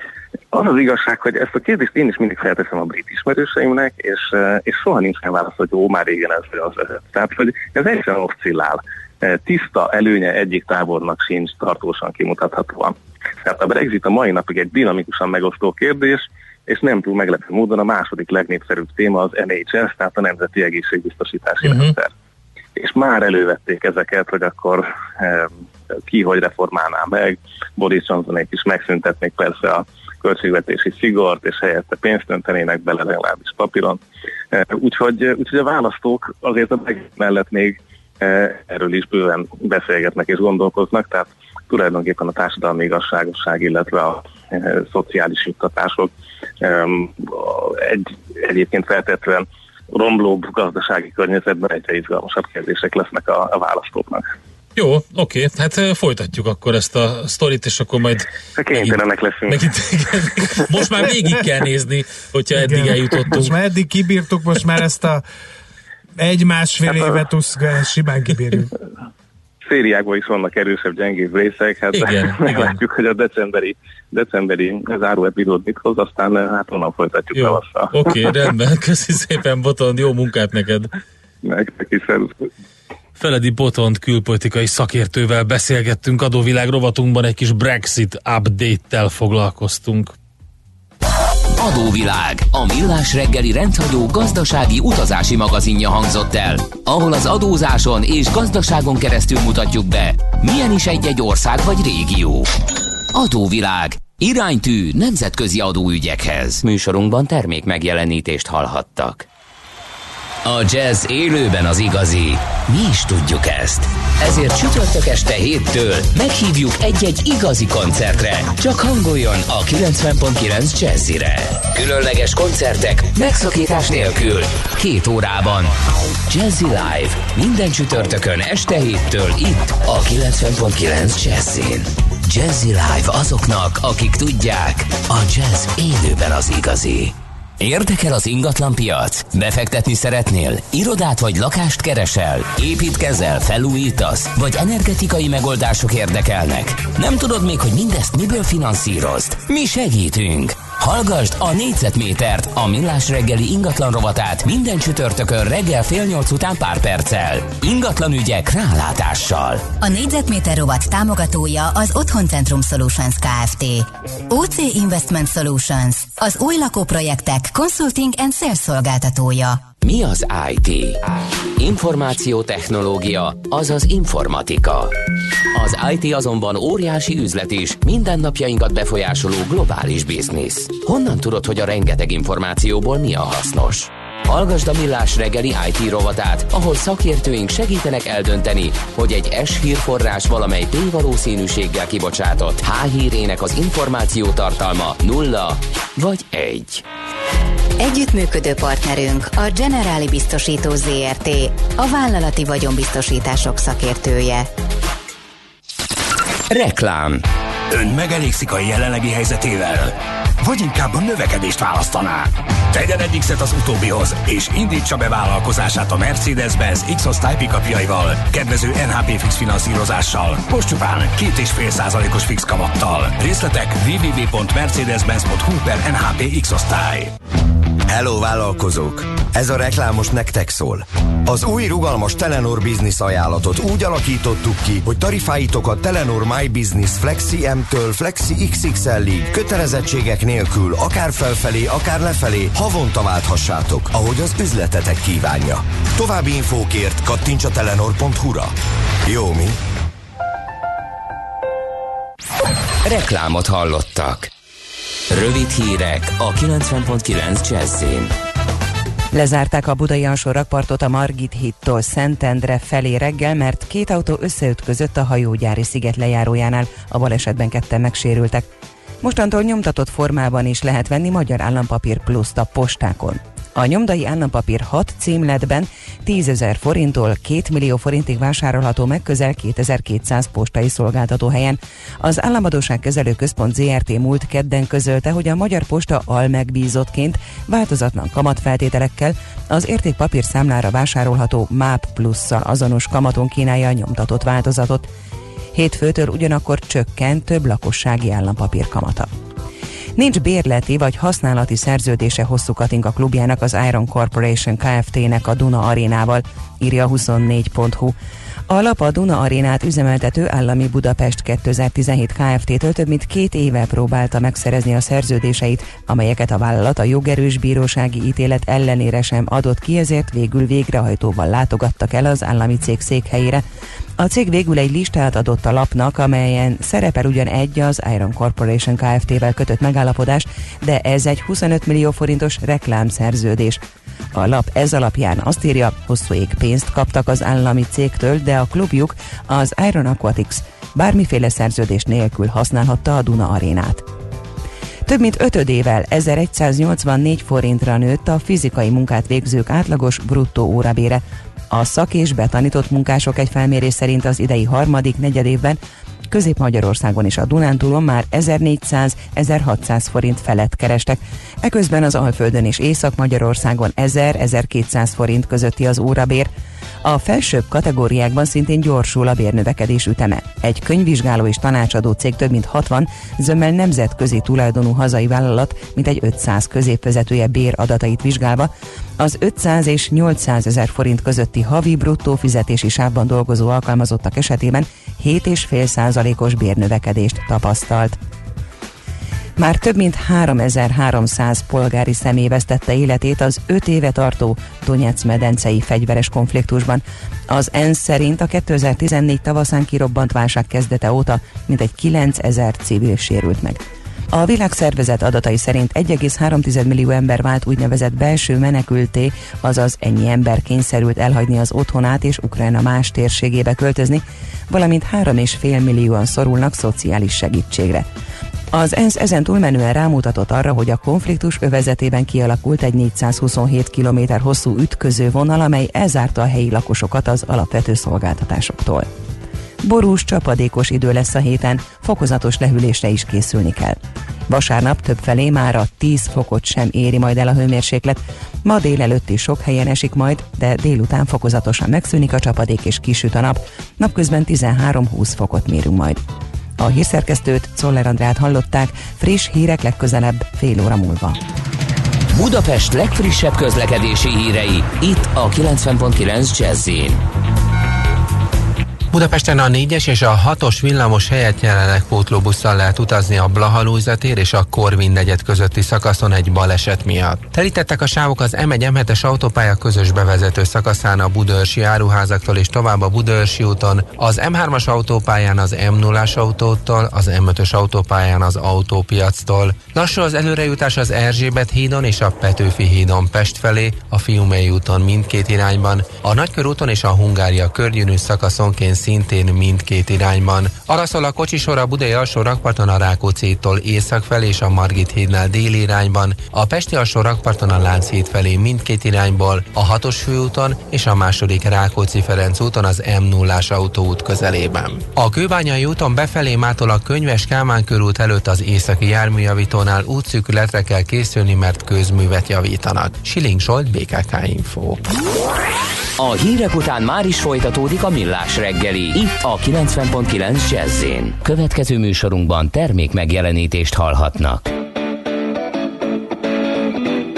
Az az igazság, hogy ezt a kérdést én is mindig felteszem a brit ismerőseimnek, és, eh, és soha nincs válasz, hogy ó, már régen ez vagy az vezet. Tehát, hogy ez egyszerűen oszcillál. Eh, tiszta előnye egyik tábornak sincs tartósan kimutathatóan. Tehát a Brexit a mai napig egy dinamikusan megosztó kérdés, és nem túl meglepő módon a második legnépszerűbb téma az NHS, tehát a Nemzeti Egészségbiztosítási uh-huh. Rendszer. és már elővették ezeket, hogy akkor ki hogy reformálná meg, Boris Johnsonék is megszüntetnék persze a költségvetési szigort, és helyette pénzt öntenének bele legalábbis papíron. Úgyhogy, úgyhogy a választók azért a mellett még erről is bőven beszélgetnek és gondolkoznak, tehát tulajdonképpen a társadalmi igazságosság, illetve a e, szociális juttatások e, egy, egyébként feltétlenül romlóbb gazdasági környezetben egyre izgalmasabb kérdések lesznek a, a választóknak. Jó, oké, hát folytatjuk akkor ezt a sztorit, és akkor majd... Kénytelenek leszünk. Megint, most már végig kell nézni, hogyha eddig Igen. eljutottunk. Most már eddig kibírtuk, most már ezt a egy-másfél hát évet usz, simán kibírjuk. Szériákban is vannak erősebb, gyengébb részek, hát igen, meglátjuk, hogy a decemberi, decemberi záró epizód mit hoz, aztán hát onnan folytatjuk jó. Oké, okay, rendben, köszi szépen Botond, jó munkát neked! Nektek is, Feledi Botond külpolitikai szakértővel beszélgettünk, adóvilág rovatunkban egy kis Brexit update-tel foglalkoztunk. Adóvilág, a millás reggeli rendhagyó gazdasági utazási magazinja hangzott el, ahol az adózáson és gazdaságon keresztül mutatjuk be, milyen is egy-egy ország vagy régió. Adóvilág, iránytű nemzetközi adóügyekhez. Műsorunkban termék megjelenítést hallhattak. A jazz élőben az igazi. Mi is tudjuk ezt. Ezért csütörtök este héttől meghívjuk egy-egy igazi koncertre. Csak hangoljon a 90.9 Jazzire. Különleges koncertek megszakítás nélkül. Két órában. Jazzy Live. Minden csütörtökön este héttől itt a 90.9 Jazzin. Jazzy Live azoknak, akik tudják, a jazz élőben az igazi. Érdekel az ingatlan piac? Befektetni szeretnél? Irodát vagy lakást keresel? Építkezel, felújítasz? Vagy energetikai megoldások érdekelnek? Nem tudod még, hogy mindezt miből finanszírozd? Mi segítünk! Hallgasd a négyzetmétert, a millás reggeli ingatlan rovatát minden csütörtökön reggel fél nyolc után pár perccel. Ingatlan ügyek rálátással. A négyzetméter rovat támogatója az Otthoncentrum Solutions Kft. OC Investment Solutions, az új lakóprojektek consulting and sales szolgáltatója. Mi az IT? Információtechnológia, azaz informatika. Az IT azonban óriási üzlet is, mindennapjainkat befolyásoló globális biznisz. Honnan tudod, hogy a rengeteg információból mi a hasznos? Hallgasd a Millás reggeli IT rovatát, ahol szakértőink segítenek eldönteni, hogy egy S hírforrás valamely P valószínűséggel kibocsátott H hírének az információ tartalma nulla vagy egy. Együttműködő partnerünk a Generáli Biztosító ZRT, a vállalati vagyonbiztosítások szakértője. Reklám Ön megelégszik a jelenlegi helyzetével? Vagy inkább a növekedést választaná? Tegyen egy X-et az utóbbihoz, és indítsa be vállalkozását a Mercedes-Benz X-osztály pickupjaival, kedvező NHP fix finanszírozással, most csupán 2,5 százalékos fix kamattal. Részletek www.mercedes-benz.hu per NHP X-osztály. Hello vállalkozók! Ez a reklám most nektek szól. Az új rugalmas Telenor Business ajánlatot úgy alakítottuk ki, hogy tarifáitok a Telenor My Business Flexi M-től Flexi XXL-ig kötelezettségek nélkül akár felfelé, akár lefelé havonta válthassátok, ahogy az üzletetek kívánja. További infókért kattints a telenor.hu-ra. Jó mi? Reklámot hallottak. Rövid hírek a 90.9 Jazzin. Lezárták a budai alsó a Margit hittól Szentendre felé reggel, mert két autó összeütközött a hajógyári sziget lejárójánál, a balesetben ketten megsérültek. Mostantól nyomtatott formában is lehet venni magyar állampapír pluszt a postákon. A nyomdai állampapír 6 címletben 10 ezer forinttól 2 millió forintig vásárolható meg közel 2200 postai szolgáltató helyen. Az Államadóság Kezelő Központ ZRT múlt kedden közölte, hogy a Magyar Posta almegbízottként változatlan kamatfeltételekkel az értékpapír számlára vásárolható MÁP plusszal azonos kamaton kínálja a nyomtatott változatot. Hétfőtől ugyanakkor csökkent több lakossági állampapír kamata. Nincs bérleti vagy használati szerződése hosszú Katinka klubjának az Iron Corporation Kft-nek a Duna arénával, írja 24.hu. A lap a Duna Arénát üzemeltető állami Budapest 2017 Kft-től több mint két éve próbálta megszerezni a szerződéseit, amelyeket a vállalat a jogerős bírósági ítélet ellenére sem adott ki, ezért végül végrehajtóval látogattak el az állami cég székhelyére. A cég végül egy listát adott a lapnak, amelyen szerepel ugyan egy az Iron Corporation Kft-vel kötött megállapodás, de ez egy 25 millió forintos reklámszerződés. A lap ez alapján azt írja, hosszú ég pénzt kaptak az állami cégtől, de a klubjuk, az Iron Aquatics bármiféle szerződés nélkül használhatta a Duna arénát. Több mint ötödével 1184 forintra nőtt a fizikai munkát végzők átlagos bruttó órabére. A szak és betanított munkások egy felmérés szerint az idei harmadik negyedévben Közép-Magyarországon és a Dunántúlon már 1400-1600 forint felett kerestek. Eközben az Alföldön és Észak-Magyarországon 1000-1200 forint közötti az órabér. A felsőbb kategóriákban szintén gyorsul a bérnövekedés üteme. Egy könyvvizsgáló és tanácsadó cég több mint 60, zömmel nemzetközi tulajdonú hazai vállalat, mint egy 500 középvezetője bér adatait vizsgálva, az 500 és 800 ezer forint közötti havi bruttó fizetési sávban dolgozó alkalmazottak esetében 7,5 százalékos bérnövekedést tapasztalt. Már több mint 3300 polgári személy vesztette életét az 5 éve tartó Donetsz medencei fegyveres konfliktusban. Az ENSZ szerint a 2014 tavaszán kirobbant válság kezdete óta mintegy 9000 civil sérült meg. A világszervezet adatai szerint 1,3 millió ember vált úgynevezett belső menekülté, azaz ennyi ember kényszerült elhagyni az otthonát és Ukrajna más térségébe költözni, valamint 3,5 millióan szorulnak szociális segítségre. Az ENSZ ezen túlmenően rámutatott arra, hogy a konfliktus övezetében kialakult egy 427 km hosszú ütköző vonal, amely elzárta a helyi lakosokat az alapvető szolgáltatásoktól. Borús, csapadékos idő lesz a héten, fokozatos lehűlésre is készülni kell. Vasárnap több felé már a 10 fokot sem éri majd el a hőmérséklet. Ma délelőtt is sok helyen esik majd, de délután fokozatosan megszűnik a csapadék és kisüt a nap. Napközben 13-20 fokot mérünk majd. A hírszerkesztőt, Czoller Andrát hallották, friss hírek legközelebb fél óra múlva. Budapest legfrissebb közlekedési hírei, itt a 90.9 jazz Budapesten a 4-es és a 6-os villamos helyett jelenleg pótlóbusszal lehet utazni a Blahalújza tér és a Korvin negyed közötti szakaszon egy baleset miatt. Telítettek a sávok az M1 M7-es autópálya közös bevezető szakaszán a Budörsi áruházaktól és tovább a Budörsi úton, az M3-as autópályán az M0-as autótól, az M5-ös autópályán az autópiactól. Lassú az előrejutás az Erzsébet hídon és a Petőfi hídon Pest felé, a Fiumei úton mindkét irányban, a Nagykörúton és a Hungária körgyűrű szakaszonként szintén mindkét irányban. Arra szól a kocsisor a Budai alsó rakparton a Rákóczi-tól észak felé és a Margit hídnál déli irányban, a Pesti alsó rakparton a Lánchíd felé mindkét irányból, a hatos főúton és a második Rákóczi-Ferenc úton az m 0 autóút közelében. A Kőbányai úton befelé mától a Könyves Kálmán körút előtt az északi járműjavítónál útszűkületre kell készülni, mert közművet javítanak. Siling Solt, BKK Info. A hírek után már is folytatódik a millás reggeli, itt a 90.9 jazz Következő műsorunkban termék megjelenítést hallhatnak.